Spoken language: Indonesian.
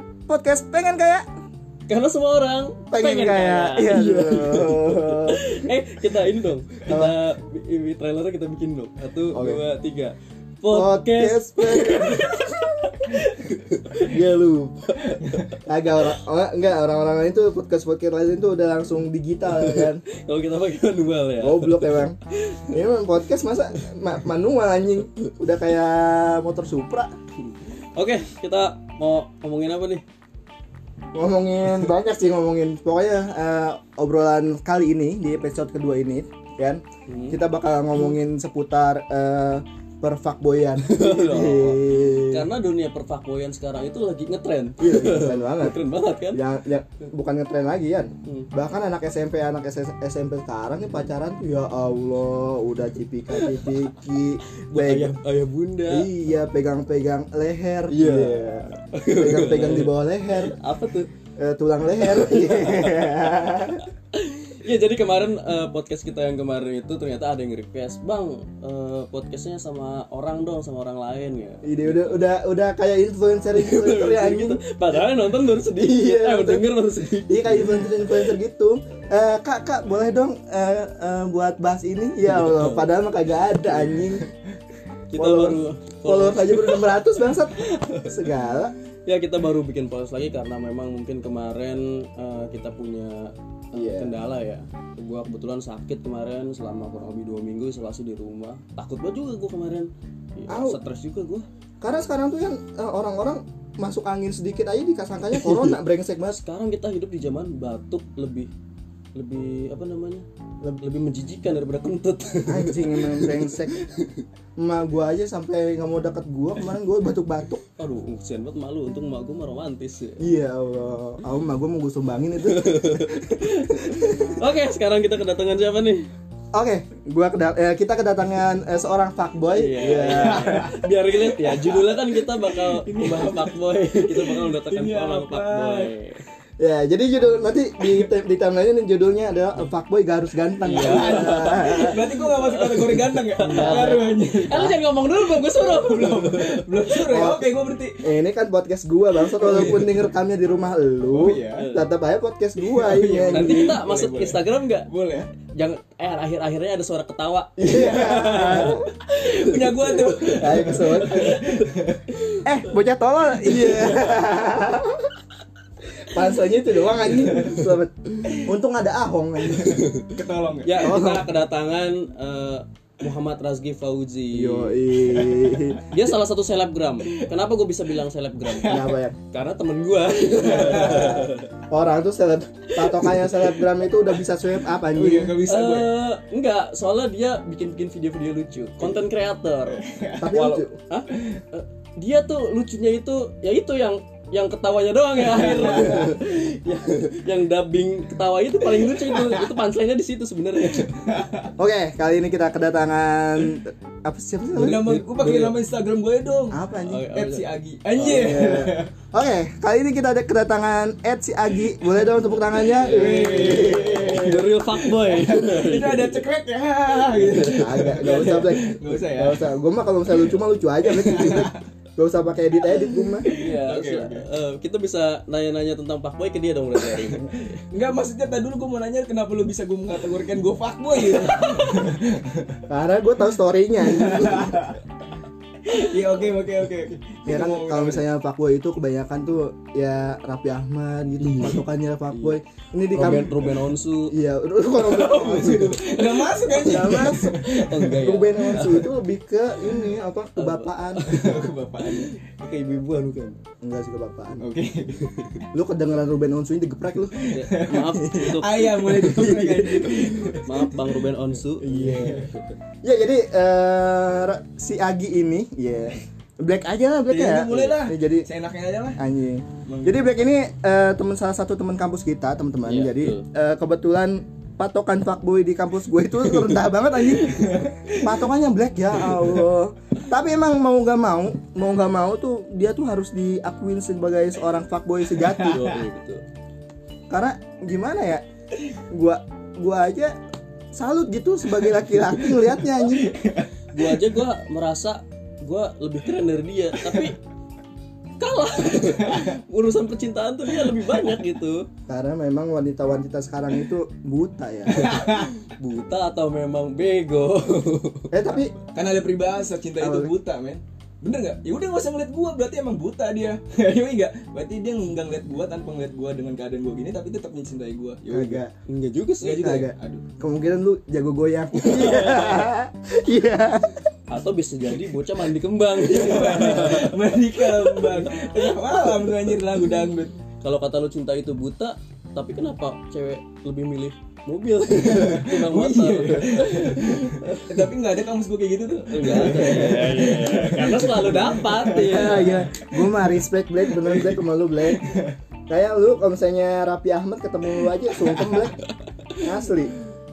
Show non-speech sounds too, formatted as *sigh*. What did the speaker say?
podcast pengen kaya Karena semua orang pengen, kaya. Iya. *laughs* eh kita ini dong kita ini trailernya kita bikin dong satu Oke. dua tiga podcast podcast *laughs* dia lupa agak orang orang- enggak orang-orang lain tuh podcast podcast lain tuh udah langsung digital kan kalau kita pakai *laughs* manual ya goblok emang ini emang podcast masa ma- manual anjing udah kayak motor supra oke kita mau ngomongin apa nih ngomongin banyak sih ngomongin pokoknya eh, obrolan kali ini di episode kedua ini kan Hmm. kita bakal ngomongin seputar eh, *laughs* perfakboyan Iya, karena dunia perfakboyan sekarang itu lagi ngetren keren banget ngetren banget kan yang, yang bukan ngetren lagi kan Hmm. bahkan anak SMP anak SS SMP sekarang nih pacaran tuh ya Allah udah cipika cipiki *laughs* buat ayah pegang ayah bunda gitu. iya pegang-pegang leher Iya. Iya. pegang-pegang di bawah leher apa tuh Eh, tulang *laughs* leher Iya. Ya jadi kemarin eh, podcast kita yang kemarin itu ternyata ada yang request Bang eh, podcastnya sama orang dong sama orang lain ya *laughs* Ide udah udah udah kayak influencer influencer ya anjing gitu. Padahal yang nonton baru sedikit Iya, Eh betul. denger baru sedikit Iya kayak influencer influencer gitu. Eh kak kak boleh dong eh, eh, buat bahas ini? Ya Allah, padahal mah kagak ada anjing. Iya, Kita baru- followers aja baru 600 bangsat. Segala. Ya kita baru bikin podcast lagi karena memang mungkin kemarin eh, kita punya eh, Iya. kendala ya Gua kebetulan sakit kemarin selama kurang lebih dua minggu isolasi di rumah Takut banget juga gua kemarin Ya, Au. Stres juga gua Karena sekarang tuh kan eh, orang-orang masuk angin sedikit aja dikasangkanya *laughs* corona brengsek banget. Nah, Sekarang kita hidup di zaman batuk lebih lebih apa namanya lebih, lebih menjijikan daripada *laughs* kentut Anjing emang brengsek. Ma gua aja sampai nggak mau deket gua kemarin gua batuk-batuk. aduh kesian banget malu untung mak gue mah romantis ya. Iya Allah. Aku mah gua mau gua sumbangin itu. Iya. oke sekarang kita kedatangan siapa nih Oke, gua keda- eh, kita kedatangan eh, seorang fuckboy. Iya. biar relate ya judulnya kan kita bakal membahas fuckboy kita bakal mendatangkan Ini orang apa? fuckboy Ya, jadi judul nanti di tem- di timeline judulnya adalah "A Fuckboy Garus Ganteng. Berarti gue gak masuk kategori ganteng ya? Baru aja eh lu jangan ngomong dulu belum gue suruh belum Oh. Belum sure ya? Oke gue berarti Eh, ini kan podcast gua bang, walaupun denger rekamnya di rumah Oh, lu, iya. tetap aja podcast gua ini. iya, nanti kita masuk boleh. Instagram nggak Boleh ya? jangan eh akhir akhirnya ada suara ketawa *laughs* Iya. Punya gue tuh Ayo kesel. Nah, Eh, bocah tolol. Iya. Panselnya itu doang anjing. Selamat. Untung ada Ahong anjing. Ketolong ya? ya kita kedatangan eh, Muhammad Razgi Fauzi Yoi. dia salah satu selebgram kenapa gue bisa bilang selebgram Kenapa ya? karena temen gue Orang tuh seleb patokannya selebgram itu udah bisa swipe up Oh iya anjing. gak bisa gue Eh, enggak, soalnya dia bikin-bikin video-video lucu, konten kreator. Tapi Walau- lucu. Hah? Eh, dia tuh lucunya itu, ya itu yang yang ketawanya doang *laughs* ya akhirnya. yang, yang dubbing ketawa itu paling lucu itu. Itu punchline-nya di situ *laughs* sebenarnya. Oke, kali ini kita kedatangan apa sih? Apa sih namanya? Nama gue pakai nama Instagram gue dong Eh, Oh, iya, Apa anjing? Oke, At si oke. Agi Anjir Oke, kali ini kita ada kedatangan Ed si Agi. Boleh dong tepuk tangannya? *laughs* The real *laughs* fuckboy. Itu ada cekrek ya *laughs* gitu. Agak, gak usah Black. Nggak usah ya? Gak usah. Gue mah kalau misalnya lucu mah lucu aja Black. Gak usah pakai edit edit gue mah. Iya, Oke, so- oke. eh, kita bisa nanya-nanya tentang fuckboy ke dia dong berarti hari Iya. ini. Enggak maksudnya tadi dulu gue mau nanya kenapa lu bisa gue mengategorikan gue fuckboy gitu. Karena gue tahu storynya. Iya oke oke oke oke. ya kan kalau misalnya fuckboy itu kebanyakan tuh ya Raffi Ahmad gitu Iya. patokannya fuckboy. Ini di Ruben, kampung. Ruben Onsu. Iya, *laughs* lu kalau Oh, iya. enggak masuk anjing. Gak *laughs* masuk. Oh, enggak iya. ya. Iya. Ruben Onsu itu lebih ke ini apa kebapaan. Bapak. Oke, ibu-ibuan bukan. Enggak sih kebapaan. Oke. Lu kedengeran Ruben Onsu ini digeprek lu. Ya, maaf untuk Ayah Ah, iya, mulai ditutup maaf Bang Ruben Onsu. Iya. Iya. Ya jadi eh, Ra- si Agi ini ya Black aja lah Black ya. Iya, mulai lah. Ya, jadi Seenaknya aja lah. anjing. Jadi Black ini eh, teman salah satu teman kampus kita teman-teman. gitu. Iya, jadi betul. eh, kebetulan patokan fuckboy di kampus gue itu *laughs* rendah banget anjing. Patokannya Black ya Allah. Tapi emang mau gak mau, mau gak mau tuh dia tuh harus diakuin sebagai seorang fuckboy sejati. *laughs* Yo, iya, betul. karena gimana ya gua gua aja salut gitu sebagai laki-laki ngelihatnya anjing gua aja gua merasa gua lebih keren dari dia tapi kalah *laughs* urusan percintaan tuh dia lebih banyak gitu Karena memang wanita-wanita sekarang itu buta *laughs* ya. buta atau memang bego *laughs* eh tapi Kan ada peribahasa cinta itu buta, men. Bener nggak? Ya udah nggak usah ngeliat gua, berarti emang buta dia. *laughs* Iya enggak? Berarti dia nggak ngeliat gua tanpa ngeliat gua dengan keadaan gua gini, tapi tetap mencintai gua. Iya enggak? agak enggak juga Enggak sih juga. ya? Kagak. Aduh. kemungkinan lu jago *laughs* goyang. Iya. atau bisa jadi bocah mandi kembang *laughs* *laughs* Mandi kembang. Tengah malam tuh anjir lagu dangdut. kalau kata lu cinta itu buta tapi kenapa cewek lebih milih mobil *laughs* ketimbang Oh, motor iya. Eh, Tapi nggak ada kamus gua kayak gitu tuh. Enggak ada. iya, karena selalu dapat ya Ya, gila. Gue mah respect Black, bener Black sama lu Black. Kayak lu kalau misalnya Raffi Ahmad ketemu lu aja sungkem Black. Asli.